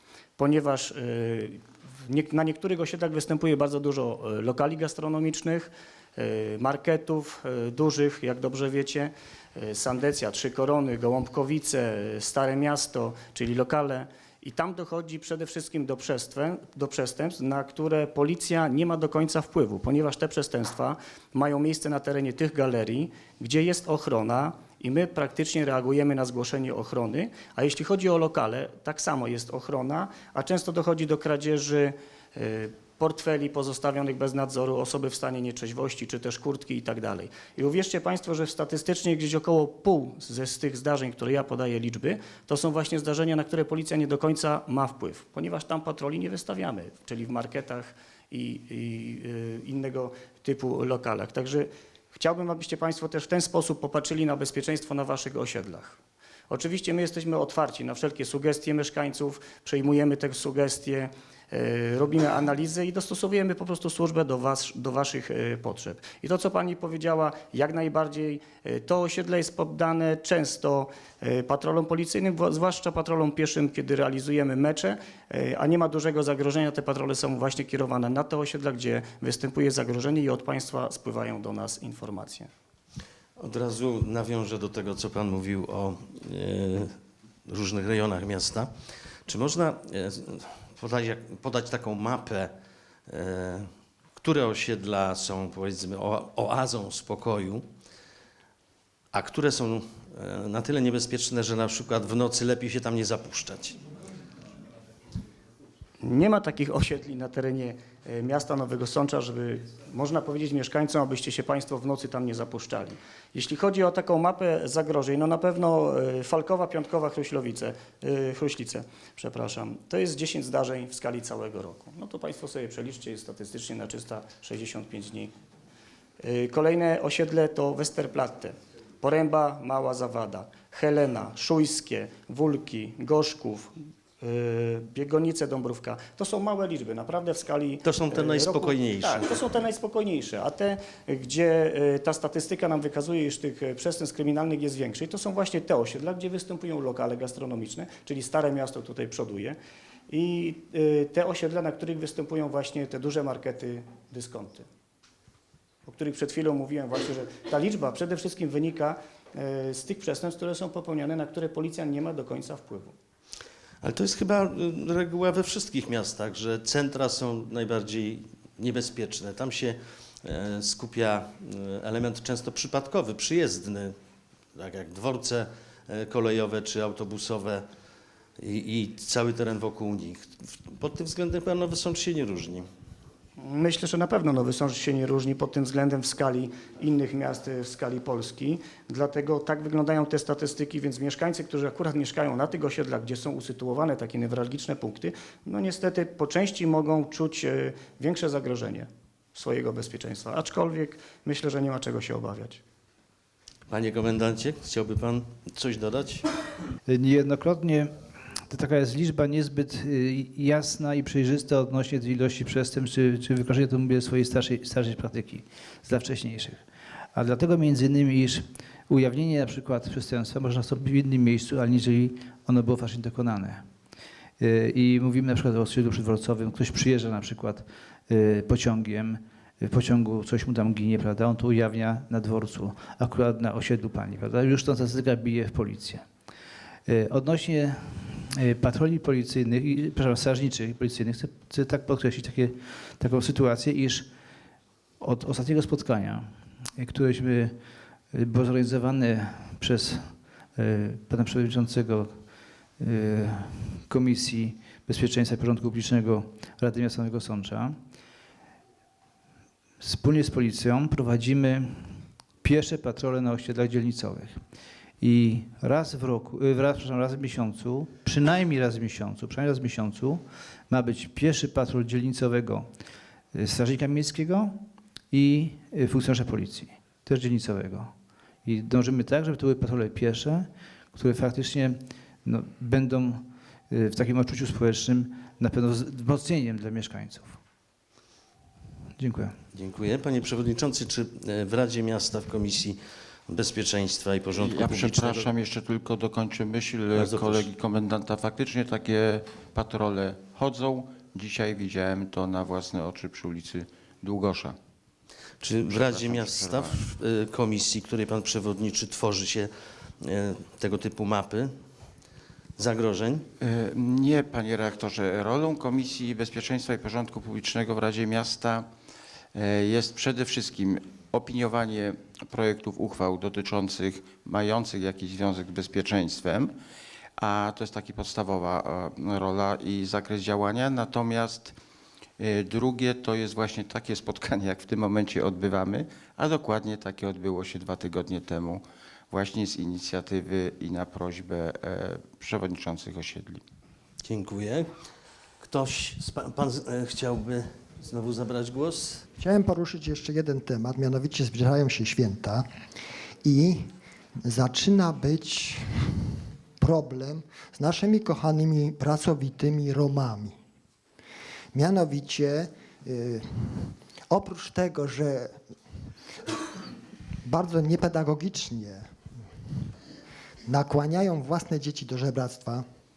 ponieważ na niektórych osiedlach występuje bardzo dużo y, lokali gastronomicznych, y, marketów y, dużych, jak dobrze wiecie, Sandecja, Trzy Korony, Gołąbkowice, Stare Miasto, czyli lokale. I tam dochodzi przede wszystkim do do przestępstw, na które policja nie ma do końca wpływu, ponieważ te przestępstwa mają miejsce na terenie tych galerii, gdzie jest ochrona, i my praktycznie reagujemy na zgłoszenie ochrony, a jeśli chodzi o lokale, tak samo jest ochrona, a często dochodzi do kradzieży y, portfeli pozostawionych bez nadzoru, osoby w stanie nieczeźwości, czy też kurtki i tak dalej. I uwierzcie Państwo, że statystycznie gdzieś około pół ze z tych zdarzeń, które ja podaję liczby, to są właśnie zdarzenia, na które policja nie do końca ma wpływ, ponieważ tam patroli nie wystawiamy, czyli w marketach i, i y, innego typu lokalach. Także Chciałbym, abyście Państwo też w ten sposób popatrzyli na bezpieczeństwo na Waszych osiedlach. Oczywiście my jesteśmy otwarci na wszelkie sugestie mieszkańców, przejmujemy te sugestie, robimy analizy i dostosowujemy po prostu służbę do, was, do Waszych e, potrzeb. I to, co Pani powiedziała, jak najbardziej e, to osiedle jest poddane często e, patrolom policyjnym, zwłaszcza patrolom pieszym, kiedy realizujemy mecze, e, a nie ma dużego zagrożenia. Te patrole są właśnie kierowane na te osiedla, gdzie występuje zagrożenie i od Państwa spływają do nas informacje. Od razu nawiążę do tego, co Pan mówił o e, różnych rejonach miasta. Czy można e, podać, podać taką mapę, e, które osiedla są powiedzmy oazą spokoju, a które są e, na tyle niebezpieczne, że na przykład w nocy lepiej się tam nie zapuszczać? Nie ma takich osiedli na terenie e, miasta Nowego Sącza, żeby można powiedzieć mieszkańcom, abyście się Państwo w nocy tam nie zapuszczali. Jeśli chodzi o taką mapę zagrożeń, no na pewno e, Falkowa, Piątkowa, Chruślowice, e, Chruślice, przepraszam, to jest 10 zdarzeń w skali całego roku. No to Państwo sobie przeliczcie statystycznie na 365 dni. Kolejne osiedle to Westerplatte, Poręba, Mała Zawada, Helena, Szujskie, Wólki, Gorzków, Biegonice, Dąbrówka. To są małe liczby, naprawdę w skali To są te roku- najspokojniejsze. Tak, to są te najspokojniejsze, a te, gdzie yy, ta statystyka nam wykazuje, iż tych przestępstw kryminalnych jest większej, to są właśnie te osiedla, gdzie występują lokale gastronomiczne, czyli Stare Miasto tutaj przoduje i te osiedla, na których występują właśnie te duże markety, dyskonty o których przed chwilą mówiłem właśnie, że ta liczba przede wszystkim wynika z tych przestępstw, które są popełniane, na które policja nie ma do końca wpływu. Ale to jest chyba y, reguła we wszystkich miastach, że centra są najbardziej niebezpieczne. Tam się e, skupia e, element często przypadkowy, przyjezdny, tak jak dworce e, kolejowe czy autobusowe i, i cały teren wokół nich. Pod tym względem Nowy Sącz się nie różni. Myślę, że na pewno Nowy Sącz się nie różni pod tym względem w skali innych miast, e, w skali Polski. Dlatego tak wyglądają te statystyki, więc mieszkańcy, którzy akurat mieszkają na tych osiedlach, gdzie są usytuowane takie newralgiczne punkty, no niestety po części mogą czuć e, większe zagrożenie swojego bezpieczeństwa. Aczkolwiek myślę, że nie ma czego się obawiać. Panie komendancie, chciałby pan coś dodać? Niejednokrotnie to taka jest liczba niezbyt y, jasna i przejrzysta odnośnie tej ilości przestępstw, czy, czy wykazuje to mówię swojej starszej, starszej praktyki z lat wcześniejszych. A dlatego między innymi, iż ujawnienie na przykład przestępstwa można nastąpić w innym miejscu, aniżeli ono było faktycznie dokonane. Y, I mówimy na przykład o osiedlu przydworcowym, ktoś przyjeżdża na przykład y, pociągiem, w pociągu coś mu tam ginie, prawda? On to ujawnia na dworcu, akurat na osiedlu pani, prawda? Już ta statystyka bije w policję. Odnośnie patroli policyjnych, i, przepraszam, strażniczych i policyjnych, chcę, chcę tak podkreślić takie, taką sytuację, iż od ostatniego spotkania, y, któreśmy y, było zorganizowane przez pana przewodniczącego Komisji Bezpieczeństwa i Porządku Publicznego Rady Miasta Nowego Sącza, wspólnie z policją prowadzimy piesze patrole na osiedlach dzielnicowych. I raz w roku, y, raz, przepraszam, raz w miesiącu, przynajmniej raz w miesiącu, przynajmniej raz w miesiącu ma być pieszy patrol dzielnicowego y, strażnika miejskiego i y, funkcjonariusza policji, też dzielnicowego. I dążymy tak, żeby to były patrole piesze, które faktycznie no, będą w takim odczuciu społecznym na pewno wzmocnieniem dla mieszkańców. Dziękuję. Dziękuję. Panie Przewodniczący, czy w Radzie Miasta w Komisji Bezpieczeństwa i Porządku Ja Publicznego... przepraszam, jeszcze tylko dokończę myśl Bardzo kolegi komendanta. Faktycznie takie patrole chodzą. Dzisiaj widziałem to na własne oczy przy ulicy Długosza. Czy w Radzie Miasta, w e, komisji, której pan przewodniczy, tworzy się e, tego typu mapy zagrożeń? E, Nie, panie reaktorze. Rolą Komisji Bezpieczeństwa i Porządku Publicznego w Radzie Miasta e, jest przede wszystkim opiniowanie projektów uchwał dotyczących, mających jakiś związek z bezpieczeństwem, a to jest taka podstawowa e, rola i zakres działania. Natomiast e, drugie to jest właśnie takie spotkanie, jak w tym momencie odbywamy, a dokładnie takie odbyło się dwa tygodnie temu właśnie z inicjatywy i na prośbę e, przewodniczących osiedli. Dziękuję. Ktoś, pan e, chciałby znowu zabrać głos? Chciałem poruszyć jeszcze jeden temat, mianowicie zbliżają się święta i zaczyna być problem z naszymi kochanymi, pracowitymi Romami. Mianowicie, y, oprócz tego, że bardzo niepedagogicznie nakłaniają własne dzieci do żebractwa